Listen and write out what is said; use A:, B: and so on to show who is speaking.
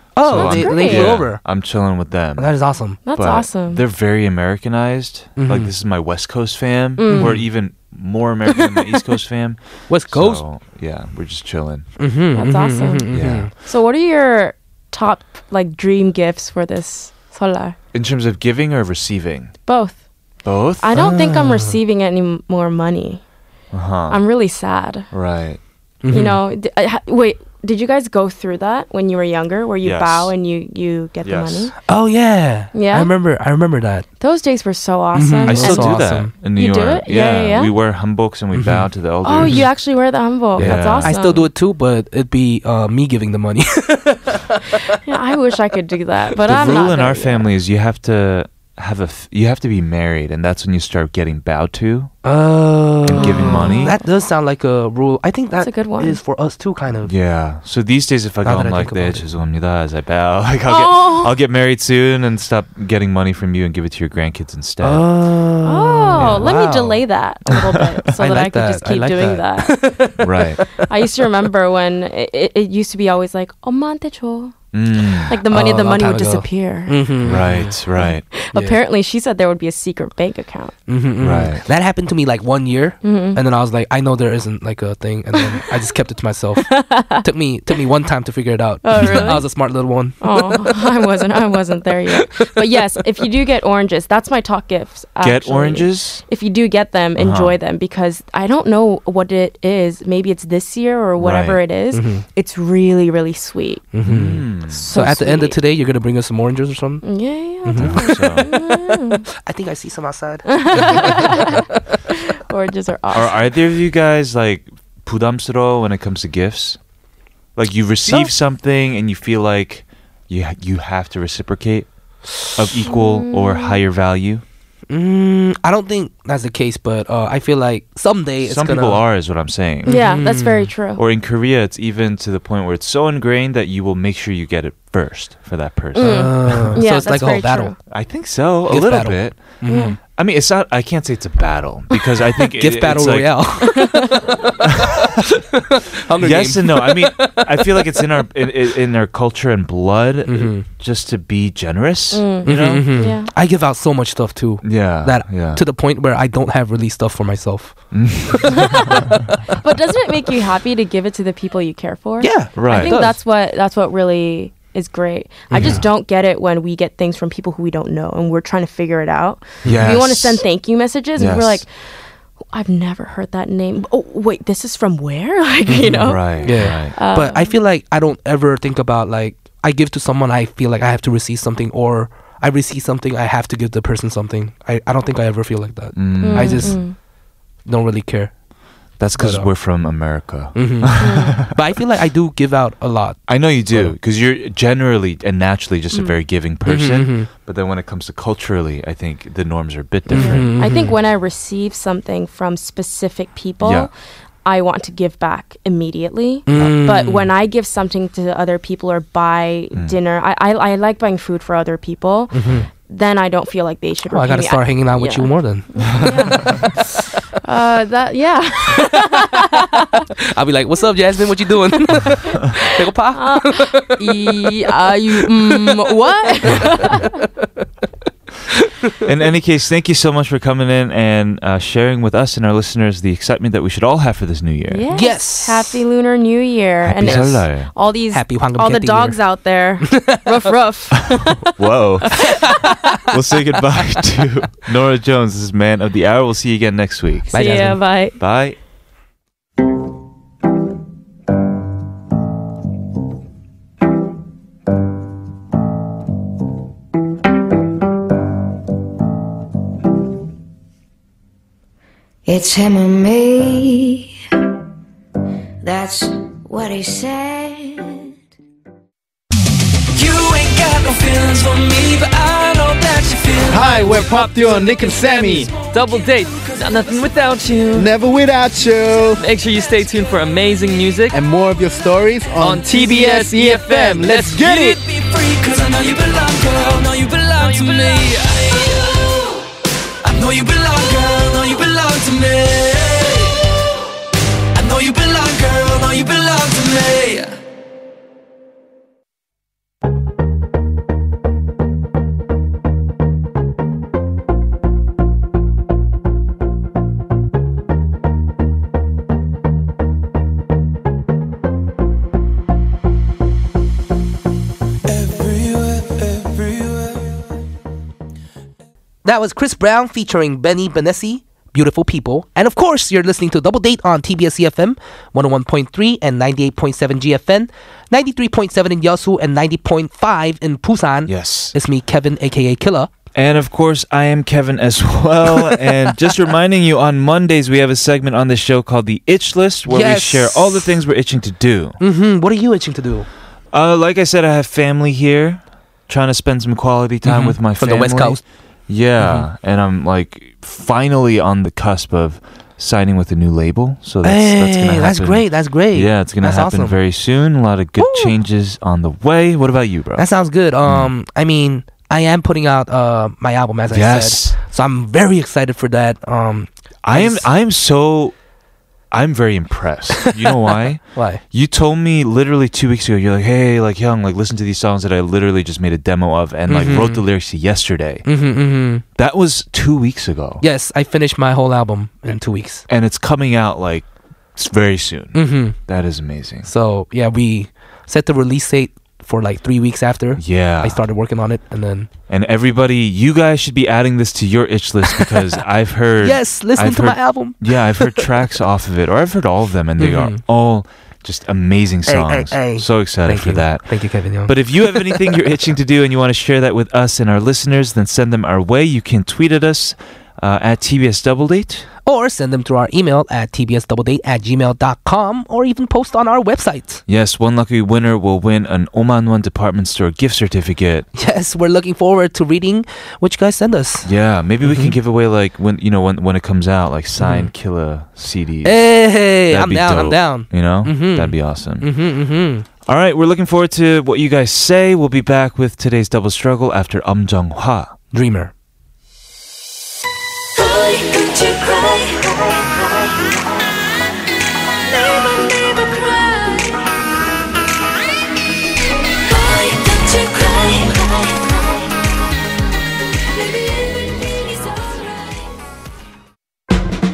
A: oh,
B: I'm-
A: they, they flew
B: yeah,
A: over.
B: I'm chilling with them.
A: That is awesome.
C: That's
B: but
C: awesome. Mm-hmm.
B: They're very Americanized.
A: Mhm.
B: Like this is my West Coast fam, or even more American than my East Coast fam.
A: West Coast.
B: So, yeah, we're just chilling.
A: Mhm,
C: That's
A: mhm,
C: awesome.
A: mhm, mhm.
B: Yeah.
C: So, what are your top like dream gifts for this solar?
B: In terms of giving or receiving,
C: Both.
B: both.
C: I don't think
B: Ah.
C: I'm receiving any m- more money.
B: uh-huh.
C: I'm really sad.
B: right.
A: Mm-hmm.
B: Mm-hmm.
C: You know, d- I ha- wait, did you guys go through that when you were younger where you
B: Yes.
C: bow and you you get
B: Yes.
C: the money?
A: Oh yeah.
C: Yeah?
A: I remember. I remember that.
C: Those days were so awesome.
B: Mm-hmm. I still
C: And-
A: so
B: do
A: awesome.
B: that in New
C: You do
B: York.
C: it? Yeah, yeah, yeah.
B: we wear humbugs and we bow to the elders.
C: Oh, you actually wear the hanbok. That's
B: Mm-hmm. Yeah.
C: awesome.
A: I still do it too, but it'd be uh, me giving the money.
C: Yeah, I wish I could do that, but
B: the
C: I'm
B: rule
C: not.
B: in
C: there
B: our
C: yet.
B: family is you have to have a f- you have to be married, and that's when you start getting bowed to.
A: Oh.
B: And giving money?
A: That does sound like a rule. I think that
C: That's a good one.
A: is for us too, kind of.
B: Yeah. So these days, if I
A: Now
B: go,
A: that
B: I'm
A: I
B: like,
A: think about
B: "네,
A: it.
B: 죄송합니다," as I bow, like I'll,
C: Oh.
B: get, I'll get married soon and stop getting money from you and give it to your grandkids instead.
C: Oh,
A: Oh.
C: let me delay that a little bit so
A: I
C: that I
A: like
C: could
A: that.
C: just
A: I
C: keep
A: like
C: doing that.
B: right.
C: I used to remember when it, it, it used to be always like "Oh, "엄마한테 줘,"
B: Mm,
C: like the money,
A: Oh, a
C: the
A: long
C: money
A: time
C: would
A: ago.
C: disappear.
A: Mm-hmm.
B: right. Right.
A: Yeah.
C: Apparently, she said there would be a secret bank account.
A: Mm-hmm,
B: Right.
A: That happened to me like one year,
C: Mm-hmm.
A: and then I was like, I know there isn't like a thing, and then I just kept it to myself. took me took me one time to figure it out.
C: Oh, really?
A: I was a smart little one.
C: Oh, I wasn't, I wasn't there yet. But yes, if you do get oranges, that's my top gifts.
B: Get
C: actually.
B: oranges.
C: If you do get them,
B: Uh-huh.
C: enjoy them because I don't know what it is. Maybe it's this year or whatever
B: Right.
C: it is. It's really, really sweet.
A: Mm-hmm.
B: Mm.
A: So, at the end of today, Mm-hmm. you're gonna bring us some oranges or something.
C: Yeah, yeah, Mm-hmm.
B: I hope so.
A: I think I see some outside.
C: oranges are awesome.
B: Are either of you guys like 부담스러워 when it comes to gifts? Like you receive something and you feel like you ha- you have to reciprocate of equal or higher value.
A: Mm, I don't think that's the case, but uh, I feel like someday it's
B: Some
A: gonna.
B: people are, is what I'm saying.
C: Yeah, that's very
B: Mm-hmm.
C: true.
B: Or in Korea, it's even to the point where it's so ingrained that you will make sure you get it first for that person.
A: Uh,
C: Hmm. yeah,
A: so it's like
C: that's
A: a whole
C: very Hmm.
A: battle.
C: true.
B: I think so, a
A: Gift
B: little
A: battle.
B: bit. I mean, it's not. I can't say it's a battle because I think it-
A: Gift battle
B: it's like-
A: royale. Hunger
B: yes
A: Games.
B: and no. I mean, I feel like it's in our in, in in our culture and blood
A: Mhm.
B: just to be generous.
C: Mm.
B: You know?
A: Mhm, mhm.
C: Yeah.
A: I give out so much stuff too.
B: Yeah.
A: That
B: yeah.
A: to the point where I don't have really stuff for myself.
C: But doesn't it make you happy to give it to the people you care for?
B: right.
C: I think that's what that's what really is great. I just don't get it when we get things from people who we don't know and we're trying to figure it out.
B: Yes.
C: We want to send thank you messages and we're like
B: Yes.
C: I've never heard that name. Oh wait, this is from where? Like, you know.
B: Mm-hmm. Right.
A: Yeah. Um,
B: Right.
A: but I feel like I don't ever think about like I give to someone I feel like I have to receive something or I receive something I have to give the person something. I, I don't think I ever feel like that.
B: Mm.
A: I just don't really care.
B: That's because
A: But, uh,
B: we're from America.
A: but I feel like I do give out a lot.
B: I know you do because you're generally and naturally just a
A: Mm.
B: very giving
A: Mm-hmm.
B: person. But then when it comes to culturally, I think the norms are a bit different.
C: I think when I receive something from specific people,
B: Yeah.
C: I want to give back immediately. But when I give something to other people or buy dinner, I, I, I like buying food for other people. Then I don't feel like they should.
A: Oh, Mm-hmm. I gotta
C: repay me.
A: start hanging out with you
C: yeah.
A: more then.
C: Uh, that yeah.
A: I'll be like, "What's up, Jasmine? What you doing? Take a pop."
C: E- uh, you mm, what?
B: In any case, thank you so much for coming in and uh, sharing with us and our listeners the excitement that we should all have for this new year.
C: Yes.
A: Yes.
C: Happy Lunar New Year
B: Happy
C: and it's-
B: Lunar.
C: all these
A: Happy Hwangam
C: all the
A: Keti
C: dogs out there. ruff ruff.
B: Whoa. we'll say goodbye to Nora Jones. This is Man of the Hour. We'll see you again next week.
A: Bye,
C: See ya.
A: Jasmine.
C: Bye.
B: Bye.
D: It's him and me. That's what he said.
E: You ain't got no feelings for me, but I know that you feel.
F: Hi, we're Pop Duo Nick and Sammy.
G: Double date, not nothing without you.
F: Never without you.
G: Make sure you stay tuned for amazing music
F: And more of your stories on,
G: on TBS EFM. E
F: E
G: Let's get it.
E: Be free, cause I know you belong, girl. Know you belong to me. I know you belong, girl. Know you belong to me.
A: That was Chris Brown featuring Benny Benessi, Beautiful People. And of course, you're listening to Double Date on TBS EFM 101.3 and 98.7 GFN, 93.7 in Yeosu, and 90.5 in Busan.
B: Yes.
A: It's me, Kevin, aka Killer.
B: And of course, I am Kevin as well. and just reminding you, on Mondays, we have a segment on the show called The Itch List where we
A: Yes.
B: share all the things we're itching to do.
A: Mm-hmm. What are you itching to do?
B: Uh, like I said, I have family here, trying to spend some quality time
A: Mhm.
B: with my
A: From the
B: family.
A: West Coast. Mm-hmm.
B: Yeah, and I'm like finally on the cusp of signing with a new label. So that's that's gonna
A: Hey,
B: happen.
A: that's great, that's great.
B: Yeah, it's gonna
A: That's
B: happen
A: awesome.
B: very soon. A lot of good changes on the way. What about you, bro?
A: That sounds
B: Mm.
A: good. Um, I mean, I am putting out uh my album as
B: Yes.
A: I said, so I'm very excited for that. Um,
B: I am
A: just-
B: I am so I'm very impressed. You know why?
A: Why?
B: You told me literally two weeks ago, you're like, hey, like young, like listen to these songs that I literally just made a demo of and like
A: Mhm.
B: wrote the lyrics to yesterday.
A: Mhm, mhm.
B: That was two weeks ago.
A: Yes, I finished my whole album in two weeks.
B: And it's coming out like s- very soon.
A: Mhm.
B: That is amazing.
A: So yeah, we set the release date for like three weeks after.
B: Yeah.
A: I started working on it, and then
B: And everybody, you guys should be adding this to your itch list because I've heard.
A: Yes, listen
B: I've
A: to my album.
B: Yeah, I've heard tracks off of it, or I've heard all of them, and they are
A: Mhm.
B: all just amazing
A: Hey, hey,
B: songs.
A: hey.
B: So excited
A: Thank
B: for
A: you.
B: that.
A: Thank you, Kevin Young.
B: But if you have anything you're itching to do and you want to share that with us and our listeners, then send them our way. You can tweet at us uh, at TBS Double Date.
A: or send them through our email at tbsdoubledate at gmail.com or even post on our website.
B: Yes, one lucky winner will win an Oman One department store gift certificate.
A: Yes, we're looking forward to reading what you guys send us.
B: Yeah, maybe we can
A: Mhm.
B: give away like when you know when when it comes out, like signed Killer CDs.
A: Mm-hmm. Hey,
B: That'd
A: I'm
B: be
A: down, I'm
B: dope,
A: down.
B: You know,
A: Mhm.
B: that'd be awesome.
A: Mm-hmm, mm-hmm.
B: All right, we're looking forward to what you guys say. We'll be back with today's double struggle after Um Jung Hwa.
A: Dreamer.